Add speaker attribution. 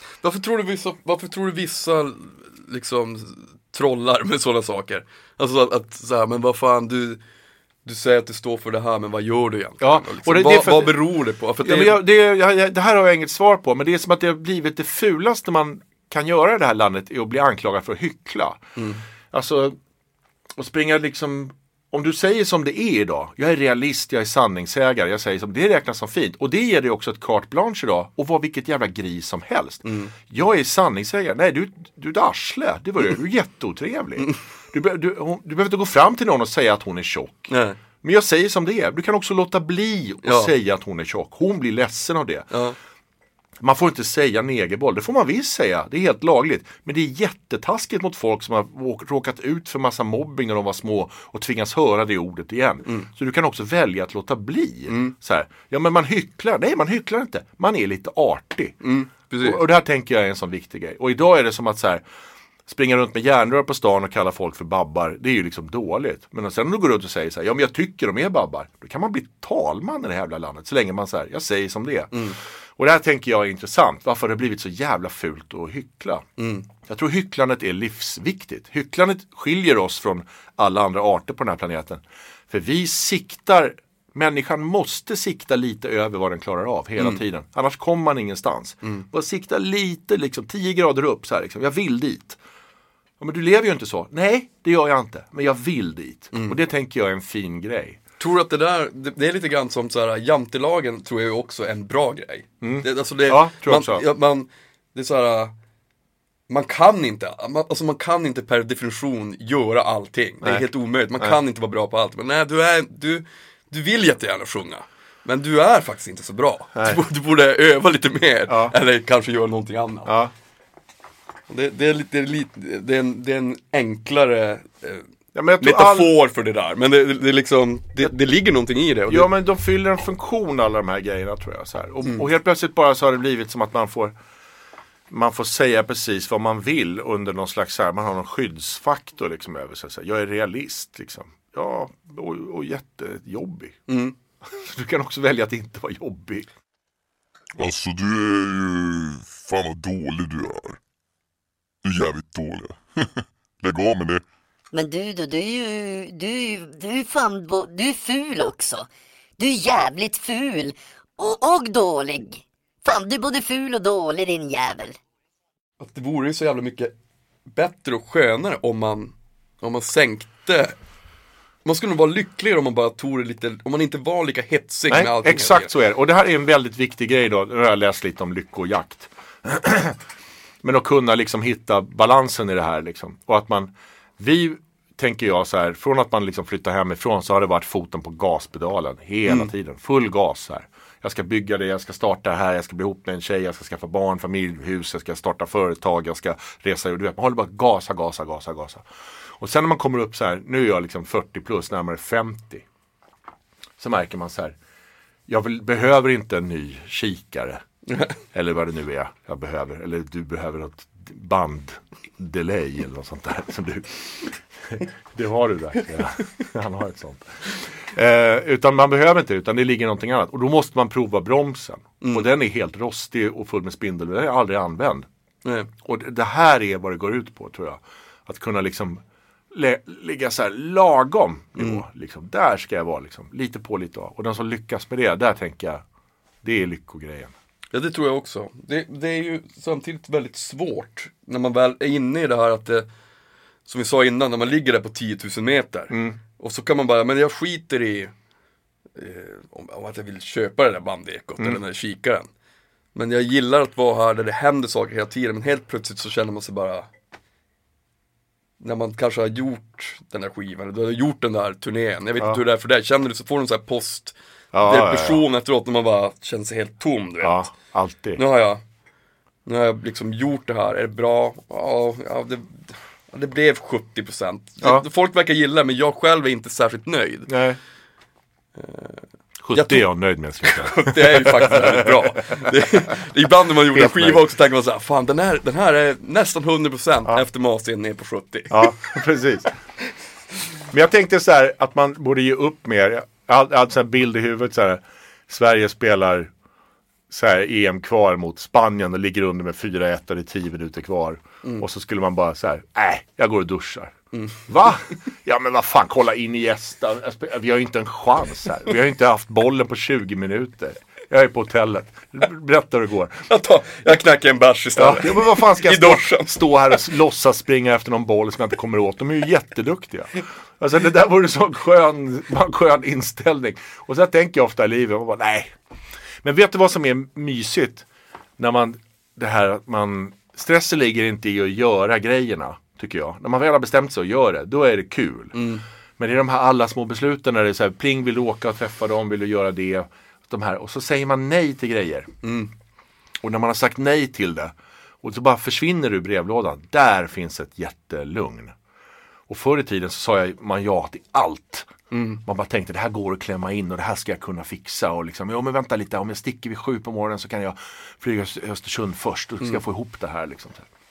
Speaker 1: Varför tror du vissa, varför tror du vissa liksom trollar med sådana saker? Alltså att, att så här, men vad fan du du säger att du står för det här, men vad gör du egentligen?
Speaker 2: Ja,
Speaker 1: liksom,
Speaker 2: och det- det
Speaker 1: vad,
Speaker 2: för-
Speaker 1: vad beror det på? För
Speaker 2: Ja,
Speaker 1: det,
Speaker 2: jag, det, jag, det här har jag inget svar på, men det är som att det har blivit det fulaste man kan göra i det här landet är att bli anklagad för att hyckla. Alltså, att springa liksom om du säger som det är idag, jag är realist, jag är sanningssägare, jag säger som det räknas som fint. Och det ger dig också ett carte blanche idag och vara vilket jävla gris som helst. Jag är sanningssägare, nej du, du är ett arsle, det var du, du är jätteotrevlig. Du, be- du, hon, du behöver inte gå fram till någon och säga att hon är tjock.
Speaker 1: Nej.
Speaker 2: Men jag säger som det är. Du kan också låta bli att
Speaker 1: Ja.
Speaker 2: säga att hon är tjock. Hon blir ledsen av det.
Speaker 1: Ja.
Speaker 2: Man får inte säga negerboll. Det får man visst säga. Det är helt lagligt. Men det är jättetaskigt mot folk som har åk- råkat ut för massa mobbing när de var små och tvingas höra det ordet igen.
Speaker 1: Mm.
Speaker 2: Så du kan också välja att låta bli. Så här. Ja men man hycklar. Nej man hycklar inte. Man är lite artig.
Speaker 1: Mm.
Speaker 2: Och, och det här tänker jag är en sån viktig grej. Och idag är det som att så här, springa runt med järnrör på stan och kalla folk för babbar. Det är ju liksom dåligt. Men sen om du går runt och säger så här, ja men jag tycker de är babbar. Då kan man bli talman i det här jävla landet. Så länge man säger, jag säger som det är. Och det här tänker jag är intressant. Varför har det blivit så jävla fult att hyckla? Jag tror hycklandet är livsviktigt. Hycklandet skiljer oss från alla andra arter på den här planeten. För vi siktar Människan måste sikta lite över vad den klarar av hela tiden. Annars kommer man ingenstans. Bara sikta lite, liksom 10 grader upp. Så här, liksom. Jag vill dit. Ja, men du lever ju inte så. Nej, det gör jag inte. Men jag vill dit. Och det tänker jag är en fin grej.
Speaker 1: Tror att det där, det, det är lite grann som så här, jantelagen tror jag är också en bra grej. Det, alltså det,
Speaker 2: Mm. Ja, tror jag
Speaker 1: man,
Speaker 2: också.
Speaker 1: man, det är så här, man kan inte, man, alltså man kan inte per definition göra allting. Det är
Speaker 2: Nej.
Speaker 1: helt omöjligt, man kan inte vara bra på allt. Men nej, du, är, du, du vill jättegärna sjunga. Men du är faktiskt inte så bra. Du, borde- du borde öva lite mer.
Speaker 2: Ja.
Speaker 1: Eller kanske göra någonting annat.
Speaker 2: Ja.
Speaker 1: Det, det, är lite, det, är lite, det, är en, det är en enklare eh,
Speaker 2: Ja, men jag tror all...
Speaker 1: metafor för det där. Men det, det, liksom, det, det ligger någonting i det. Och
Speaker 2: Ja
Speaker 1: det
Speaker 2: men de fyller en funktion alla de här grejerna tror jag. Så här. Och, och helt plötsligt bara så har det blivit som att man får man får säga precis vad man vill under någon slags, så här, man har någon skyddsfaktor liksom över sig. Så här, jag är realist liksom. Ja, och, och jättejobbig. Du kan också välja att inte vara jobbig.
Speaker 3: Alltså du är ju... Fan vad dålig du är. Du är jävligt dålig. Lägg av med det.
Speaker 4: Men du då, du är ju, du är ju, du är fan, du är ful också. Du är jävligt ful och, och dålig. Fan, du är både ful och dålig din jävel.
Speaker 1: Att det vore ju så jävla mycket bättre och skönare om man, om man sänkte man skulle nog vara lyckligare om man bara tog det lite, om man inte var lika hetsig med
Speaker 2: Nej,
Speaker 1: allting. hela
Speaker 2: exakt så är det. Och det här är en väldigt viktig grej då. Nu har jag läst lite om lyckojakt. Men att kunna liksom hitta balansen i det här liksom. Och att man, vi tänker jag så här, från att man liksom flyttar hemifrån så har det varit foten på gaspedalen hela tiden. Full gas här. Jag ska bygga det, jag ska starta det här, jag ska bli ihop med en tjej, jag ska skaffa barn, familj, hus, jag ska starta företag, jag ska resa. Du vet, man håller bara gasa, gasa, gasa, gasa. Och sen när man kommer upp så här, nu är jag liksom 40 plus, närmare 50. Så märker man så här, jag vill, behöver inte en ny kikare. eller vad det nu är jag behöver. Eller du behöver något banddelay eller något sånt där. Som du, det har du där. Ja. Han har ett sånt. Eh, utan man behöver inte utan det ligger någonting annat. Och då måste man prova bromsen. Och den är helt rostig och full med spindel. Den är aldrig använd.
Speaker 1: Nej.
Speaker 2: Och det, det här är vad det går ut på tror jag. Att kunna liksom lä- ligga så här lagom nivå. Liksom. Där ska jag vara liksom. Lite på lite av. Och den som lyckas med det, där tänker jag, det är lyckogrejen.
Speaker 1: Ja, det tror jag också. Det, det är ju samtidigt väldigt svårt när man väl är inne i det här att det, som vi sa innan, när man ligger där på 10 000 meter. Och så kan man bara, men jag skiter i eh, om, om att jag vill köpa det där bandekot eller den där kikaren. Men jag gillar att vara här där det händer saker hela tiden, men helt plötsligt så känner man sig bara när man kanske har gjort den där skivan, eller du har gjort den där turnén. Jag vet inte hur det är för dig, känner du så får du en sån här post
Speaker 2: Ja, ja, ja.
Speaker 1: depression efteråt när man bara känner sig helt tom du vet.
Speaker 2: Ja, alltid.
Speaker 1: Nu har jag, nu har jag liksom gjort det här, är det bra? Ja, ja det, ja, det blev 70%.
Speaker 2: Ja.
Speaker 1: Folk verkar gilla det, men jag själv är inte särskilt nöjd.
Speaker 2: Nej. 70
Speaker 1: jag tror-
Speaker 2: är jag nöjd med. ska jag.
Speaker 1: Det är ju faktiskt väldigt bra. Det, ibland när man gjorde en skiva också tänker man såhär, fan den här, den här är nästan 100% efter mastern ner på 70.
Speaker 2: Ja, precis. Men jag tänkte så här att man borde ge upp mer. Hade så här bild i huvudet så här. Sverige spelar så här EM kvar mot Spanien och ligger under med 4-1 och det är 10 minuter kvar. Och så skulle man bara så här, nej, jag går och duschar. Va? Ja men vad fan, kolla in i gästen. Vi har ju inte en chans här. Vi har ju inte haft bollen på 20 minuter. Jag är på hotellet. Berätta hur det går.
Speaker 1: Jag, tar, jag knackar en bärs
Speaker 2: Ja,
Speaker 1: istället.
Speaker 2: men vad fan ska jag stå, stå här och låtsas springa efter någon boll som jag inte kommer åt? De är ju jätteduktiga. Alltså det där vore så skön, en skön inställning. Och så tänker jag ofta i livet. Och bara, nej. Men vet du vad som är mysigt? När man, det här att man, stressen ligger inte i att göra grejerna. Tycker jag. När man väl har bestämt sig att göra det, då är det kul. Men det är de här alla små besluten när det är så här, pling vill du åka och träffa dem, vill du göra det. De här, och så säger man nej till grejer. Och när man har sagt nej till det och så bara försvinner du brevlådan. Där finns ett jättelugn. Och förr i tiden så sa jag, man ja till allt. Man bara tänkte det här går att klämma in och det här ska jag kunna fixa. Och liksom, ja men vänta lite, om jag sticker vid sju på morgonen så kan jag flyga till Östersund först. Så ska jag få ihop det här. Liksom.